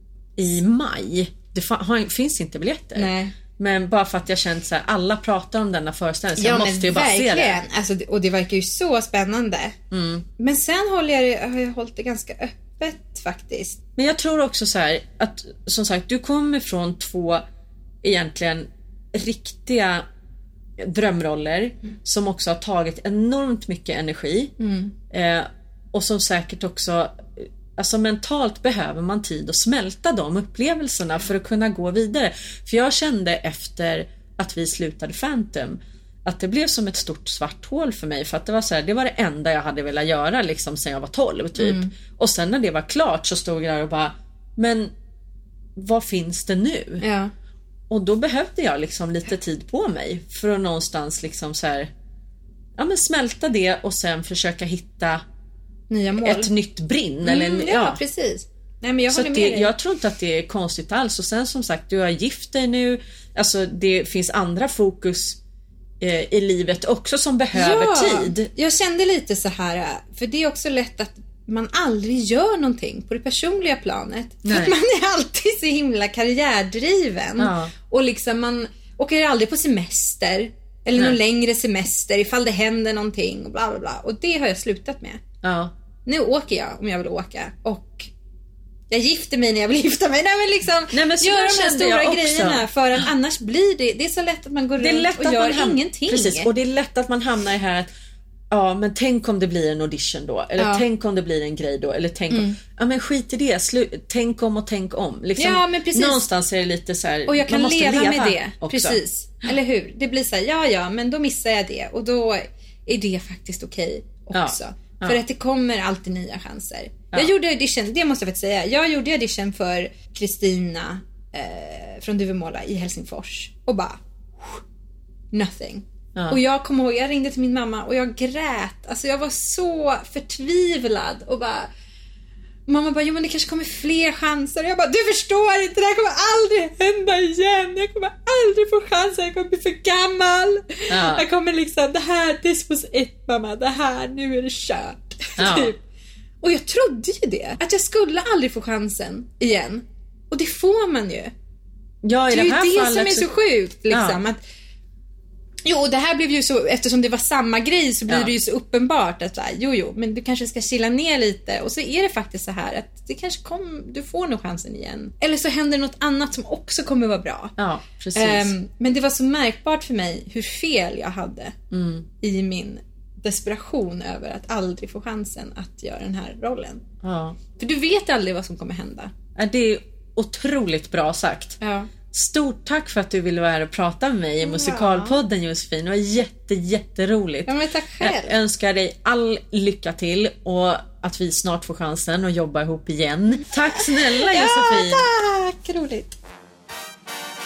i maj. Det finns inte biljetter. Nej. Men bara för att jag känt så här, alla pratar om denna föreställning så jag Ja måste men ju bara se verkligen. det. Mm. Alltså, och det verkar ju så spännande. Men sen håller jag, har jag hållit det ganska öppet faktiskt. Men jag tror också så här att som sagt du kommer från två egentligen riktiga drömroller som också har tagit enormt mycket energi. Eh, och som säkert också Alltså mentalt behöver man tid att smälta de upplevelserna för att kunna gå vidare. För jag kände efter att vi slutade Phantom att det blev som ett stort svart hål för mig för att det var så här, det var det enda jag hade velat göra liksom sen jag var 12 typ. Och sen när det var klart så stod jag där och bara Men vad finns det nu? Ja. Och då behövde jag liksom lite tid på mig för att någonstans liksom så här Ja men smälta det och sen försöka hitta Nya mål. ett nytt brinn eller en, Mm, ja, precis. Nej men jag så det, jag tror inte att det är konstigt alls. Och sen som sagt, du har gift dig nu. Alltså det finns andra fokus eh, i livet också som behöver tid. Jag kände lite så här, för det är också lätt att man aldrig gör någonting på det personliga planet. För att man är alltid så himla karriärdriven. Ja. Och liksom man åker aldrig på semester. Eller någon Nej. längre semester ifall det händer någonting och bla bla bla. Och det har jag slutat med. Ja. Nu åker jag om jag vill åka och jag gifter mig när jag vill gifta mig. Nej men liksom, Nej, men så gör de här stora grejerna för att annars blir det, det är så lätt att man går Det är runt lätt och att gör man ingenting. Precis, och det är lätt att man hamnar i här att Ja men tänk om det blir en audition då. Eller Ja. Mm. tänk om det blir en grej då. Eller tänk om, Ja men skit i det. Slu- tänk om och tänk om. Liksom, Ja, men precis. Någonstans är det lite så här, Och jag kan man måste leva, med det. också. Precis. Eller hur? Det blir så här, ja ja, men då missar jag det och då är det faktiskt okej Ja. också. Ja. För att det kommer alltid nya chanser. Jag gjorde audition, det måste jag faktiskt säga. Jag gjorde audition för Kristina eh, från Duvemåla i Helsingfors och bara nothing. Ja. Och jag kommer ihåg, jag ringde till min mamma och jag grät. Alltså jag var så förtvivlad och bara Mamma bara, jo men det kanske kommer fler chanser. Jag bara, du förstår inte, det här kommer aldrig hända igen. Jag kommer aldrig få chansen, jag kommer bli för gammal. Ja. Jag kommer liksom, det här, this was it mamma, det här, nu är det kört. Ja. Typ. Och jag trodde ju det, att jag skulle aldrig få chansen igen. Och det får man ju. Ja i Det är det ju här det fallet som är så sjukt liksom. Ja. Att, jo, och det här blev ju så, eftersom det var samma grej så blir Ja. det ju så uppenbart att så här, jo, jo, men du kanske ska chilla ner lite och så är det faktiskt så här att det kanske kom, du får nog chansen igen. Eller så händer något annat som också kommer vara bra. Ja precis. Ehm, men det var så märkbart för mig hur fel jag hade Mm. i min desperation över att aldrig få chansen att göra den här rollen. ja. För du vet aldrig vad som kommer hända. Det är otroligt bra sagt. Ja. Stort tack för att du ville vara här och prata med mig i Musikalpodden Josefin. Det var jätte, jätteroligt. Ja, men tack själv. Jag önskar dig all lycka till och att vi snart får chansen att jobba ihop igen. Tack snälla Josefin! Ja, tack! Roligt.